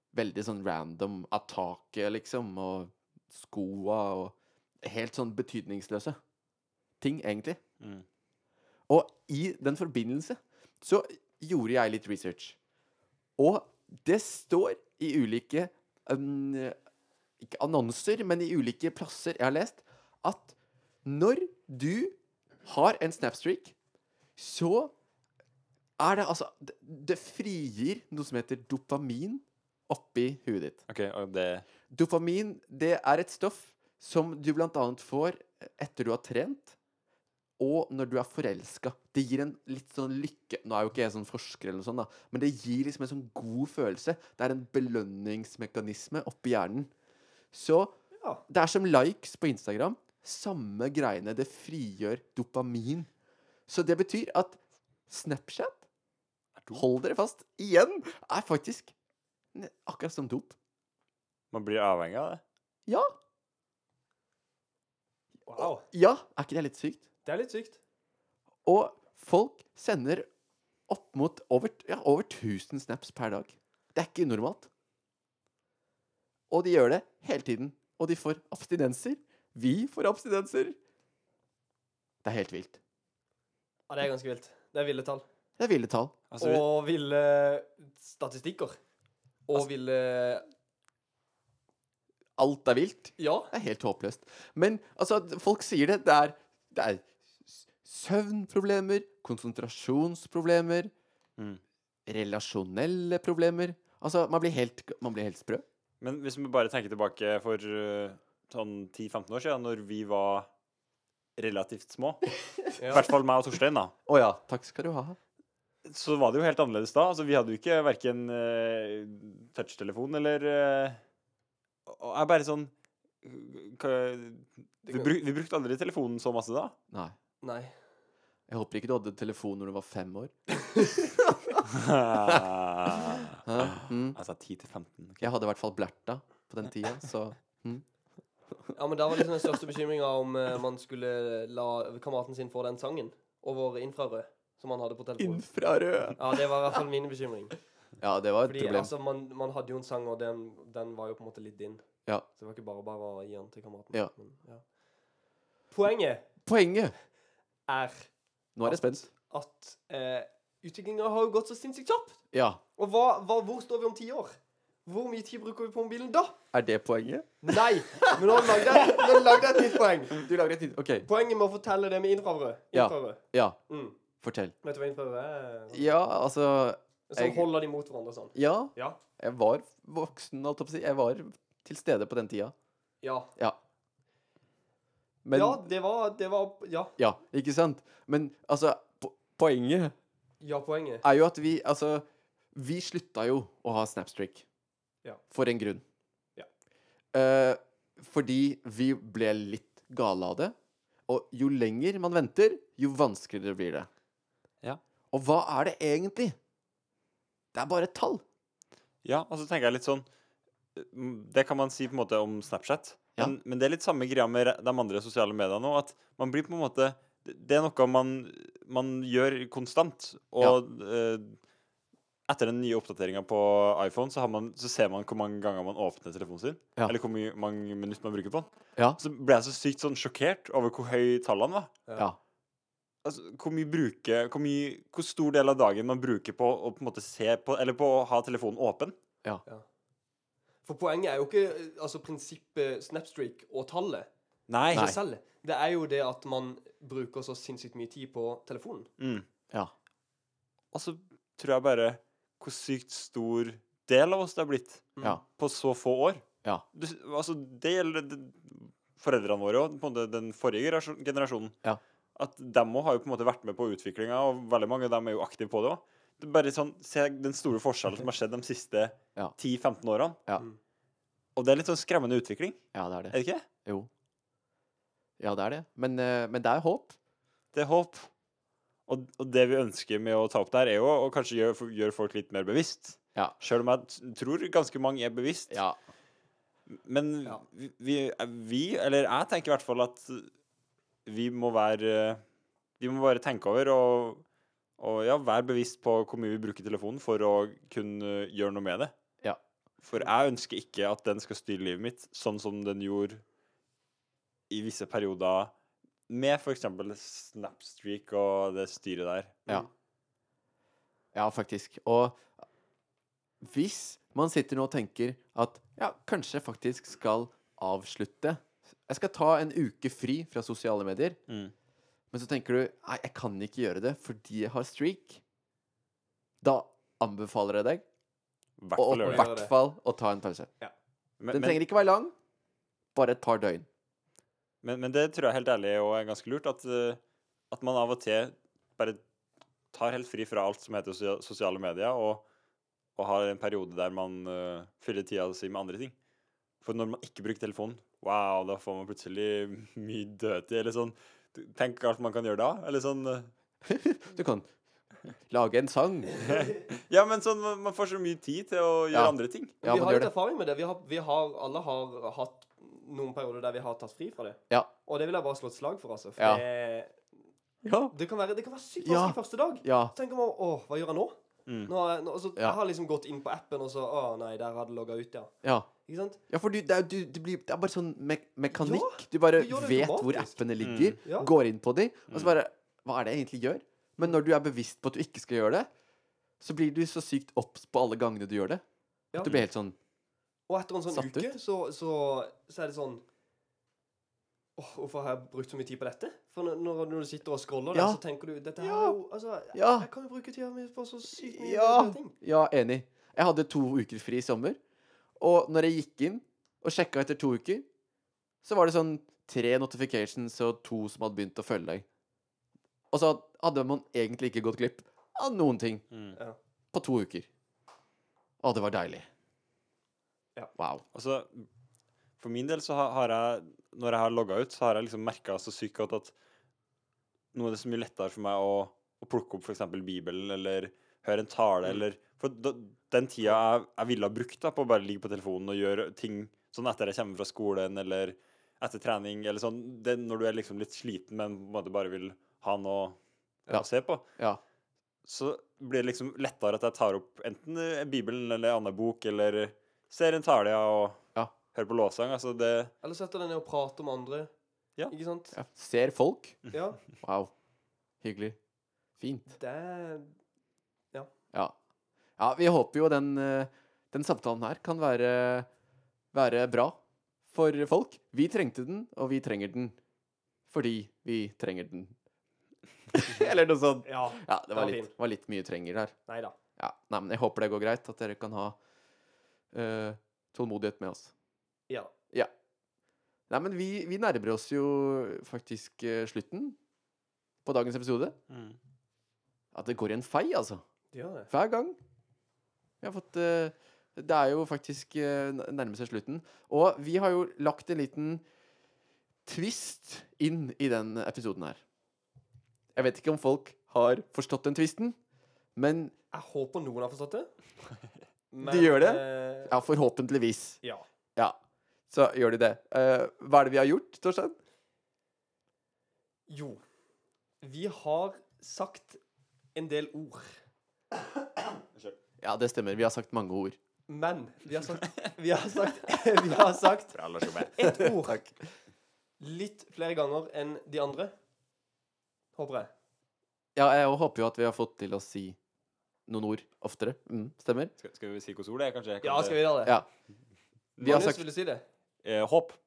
Veldig sånn random av taket, liksom, og skoa og Helt sånn betydningsløse ting, egentlig. Mm. Og i den forbindelse så gjorde jeg litt research. Og det står i ulike um, Ikke annonser, men i ulike plasser jeg har lest, at når du har en snapstreak, så er det altså Det, det frigir noe som heter dopamin oppi huet ditt. OK, og det Dopamin det er et stoff som du bl.a. får etter du har trent, og når du er forelska. Det gir en litt sånn lykke Nå er jo ikke jeg sånn forsker, eller noe sånt da men det gir liksom en sånn god følelse. Det er en belønningsmekanisme oppi hjernen. Så Ja. det er som likes på Instagram. Samme greiene. Det frigjør dopamin. Så det betyr at Snapchat, hold dere fast, igjen, er faktisk ne- akkurat som dop. Man blir avhengig av det. Ja. Wow. Ja, er ikke det litt sykt? Det er litt sykt. Og folk sender opp mot over, ja, over 1000 snaps per dag. Det er ikke unormalt. Og de gjør det hele tiden. Og de får abstinenser. Vi får abstinenser. Det er helt vilt. Ja, det er ganske vilt. Det er ville tall. Det er ville tall. Altså, vi, og ville statistikker. Og ville Alt er vilt. Ja. Det er helt håpløst. Men altså, at folk sier det. Det er, det er s- søvnproblemer, konsentrasjonsproblemer, Mm. relasjonelle problemer. Altså, man blir helt, man blir helt sprø. men hvis vi bare tenker tilbake for eh, sånn 10-15 år siden, når vi var relativt små, i ja. hvert fall meg og Torstein, da, Å ja, takk skal du ha. så var det jo helt annerledes da. Altså, vi hadde jo ikke verken eh, touchtelefon eller eh, Og jeg er bare sånn hva- vi, bruk, vi brukte aldri telefonen så masse da. Nei. Nei. Jeg håper ikke du hadde telefon når du var fem år. Hæ? Mm. altså 10-15. ok. Jeg hadde i hvert fall Blerta på den tida, så Ja, men Da var liksom den største bekymringa om eh, man skulle la kameraten sin få den sangen over infrarød som han hadde på telefonen. Infrarød! Ja, Det var i hvert fall min bekymring. Ja, det var et Fordi problem. altså, man, man hadde jo en sang, og den, den var jo på en måte litt din. Ja. Så det var ikke bare bare å gi den til kameraten. Ja. Men, ja. Poenget Poenget er Nå er jeg spent. at eh, utviklinga har jo gått så sinnssykt kjapt. Ja. Og hva, hva, hvor står vi om ti år? Hvor mye tid bruker vi på mobilen da? Er det poenget? Nei! Men nå lagde jeg, nå lagde jeg et nytt poeng. Du lager et tid... OK. Poenget med å fortelle det med infrarød. Ja. infrarød. Ja, Mm. fortell. Vet du hva infrarød er? Ja, altså Sånn jeg- holder de mot hverandre sånn. Ja, Ja. jeg var voksen, holdt jeg på å si. Jeg var til stede på den tida. Ja. Ja. Men ja, Ja, det var, det var Ja. ikke sant? Men altså, po poenget Ja, poenget. er jo at vi Altså, vi slutta jo å ha Snapstreak. Ja. For en grunn. Ja. Eh, fordi vi ble litt gale av det. Og jo lenger man venter, jo vanskeligere blir det. Ja. Og hva er det egentlig? Det er bare et tall. Ja, og så tenker jeg litt sånn mm, Det kan man si på en måte om Snapchat. Ja. Men, men det er litt samme greia med re- de andre sosiale mediene òg, at man blir på en måte Det det er noe man, man gjør konstant, og eh, etter den nye oppdateringa på iPhone, så, har man, så ser man hvor mange ganger man åpner telefonen sin. Ja. Eller hvor mye- mange minutter man bruker på den. Ja. Så ble jeg så sykt sånn sjokkert over hvor høy tallene var. Ja. Altså, hvor mye bruker hvor, mye, hvor stor del av dagen man bruker på å på en måte se på Eller på å ha telefonen åpen. For poenget er jo ikke eh, altså prinsippet Snapstreak og tallet Nei. i seg selv. Det er jo det at man bruker så sinnssykt mye tid på telefonen. Mm. Ja. Og så tror jeg bare hvor sykt stor del av oss det har blitt Mm. Ja. på så få år. Ja. Du, altså, det gjelder det- foreldrene våre og på en måte den forrige generasjon- generasjonen. Ja. At dem òg har jo på en måte vært med på utviklinga, og veldig mange av dem er jo aktive på det òg. Det er bare sånn, Se den store forskjellen som har skjedd de siste Ja. 10-15 årene. Ja. Mm. Og det er litt sånn skremmende utvikling, ja, det er er det. det ikke? Jo. Ja, det er det. Men, eh, men det er håp. Det er håp. Og, og det vi ønsker med å ta opp der, er jo å kanskje gjøre gjøre folk litt mer bevisst. Ja. Sjøl om jeg t- tror ganske mange er bevisst. Ja. Men Ja. vi- vi, vi, eller jeg tenker i hvert fall at vi må være Vi må bare tenke over og, og ja, være bevisst på hvor mye vi bruker telefonen for å kunne gjøre noe med det. Ja. For jeg ønsker ikke at den skal styre livet mitt sånn som den gjorde i visse perioder med f.eks. Snapstreak og det styret der. Ja. Mm. Ja, faktisk. Og hvis man sitter nå og tenker at ja, kanskje jeg faktisk skal avslutte Jeg skal ta en uke fri fra sosiale medier, Mm. men så tenker du nei, jeg kan ikke gjøre det fordi jeg har streak. Da anbefaler jeg deg I hvert å fall i gjør det. hvert fall å ta en pause. Men, Den men, trenger ikke være lang, bare et par døgn. Men, men det tror jeg helt ærlig og er ganske lurt, at, eh, at man av og til bare tar helt fri fra alt som heter sosia- sosiale medier, og, og har en periode der man eh, fyller tida si med andre ting. For når man ikke bruker telefonen, wow, da får man plutselig mye dødtid, eller sånn. Tenk alt man kan gjøre da, eller sånn. eh, Du kan lage en sang. Ja, men sånn, man- man får så mye tid til å gjøre Ja. andre ting. Ja, vi man har gjør litt det. erfaring med det. Vi har, vi har, alle har hatt noen perioder der vi har tatt fri fra det. Ja. Og det vil jeg bare slå et slag for, altså. For Ja. det, Ja. det, kan være, det kan være sykt Ja. vanskelig første dag. ja. Så tenker man åh, hva gjør jeg nå? Mm. nå, har jeg- nå så, Ja. Jeg har liksom gått inn på appen, og så Å nei, der hadde det logga ut, ja. ja. Ikke sant? Ja, for du, det, er, jo- du, det, blir, det er bare sånn me mekanikk. Du bare du gjør det vet hvor automatisk. appene ligger, Ja. går inn på de, og så bare Hva er det jeg egentlig gjør? Men når du er bevisst på at du ikke skal gjøre det, så blir du så sykt obs på alle gangene du gjør det. Ja. At du blir helt sånn Og etter en sånn Satt uke, så, så, så er det sånn Åh, hvorfor har jeg brukt så mye tid på dette? For når- når, når du sitter og scroller, der, Ja. så tenker du Dette her Ja. er jo Altså, jeg, Ja. jeg kan jo bruke tida mi på så sykt mye Ja. bedre ting. Ja, enig. Jeg hadde to uker fri i sommer. Og når jeg gikk inn og sjekka etter to uker, så var det sånn tre notifications og to som hadde begynt å følge deg. Og så hadde man egentlig ikke gått glipp av noen ting Mm. Ja. på to uker. Å, det var deilig. Ja. Wow. Altså, for min del så har- har jeg Når jeg har logga ut, så har jeg liksom merka så sykt godt at nå er det så mye lettere for meg å, å plukke opp f.eks. Bibelen eller høre en tale eller For da, den tida jeg, jeg ville ha brukt da, på å bare ligge på telefonen og gjøre ting sånn etter jeg kommer fra skolen eller etter trening eller sånn, det, når du er liksom litt sliten, men på en måte bare vil ha noe Ja. å se på, Ja. så blir det liksom lettere at jeg tar opp enten eh, Bibelen eller en annen bok, eller ser en tale og Ja. hører på lovsang. Altså det Eller setter deg ned og prater med andre. Ja. Ikke sant? ja. Ser folk. Ja. Wow. Hyggelig. Fint. Det er Ja. ja vi håper jo den, eh, den samtalen her kan være, være bra for folk. Vi trengte den, og vi trenger den fordi vi trenger den. Eller noe sånt. Ja. Ja, det var Den var litt, var litt mye trenger der. Nei da. Ja, nei, men jeg håper det går greit, at dere kan ha eh, tålmodighet med oss. Ja. Nei, men vi, vi nærmer oss jo faktisk eh, slutten på dagens episode. At det går i en fei, altså. Det gjør det. Hver gang. Vi har fått eh, Det er jo faktisk uh, nærmer seg slutten. Og vi har jo lagt en liten twist inn i den episoden her. Jeg vet ikke om folk har forstått den twisten, men Jeg håper noen har forstått det. gjør det? eh, ja, forhåpentligvis. ja. Ja. Så gjør de det. Eh, hva er det vi har gjort, Torstein? Jo. Vi har sagt en del ord. Ja, det stemmer. Vi har sagt mange ord. Men vi har sagt Vi har sagt, vi har sagt Bra, Lars Jobbe. ett ord. Litt flere ganger enn de andre. Håper jeg. Ja, jeg håper jo at vi har fått til å si noen ord oftere. Mm, stemmer. Skal, skal vi si hvilket ord det er, kanskje? Ja, skal vi gjøre det? Ja. Vi har Magnus, sagt vil du si det? Eh, håp.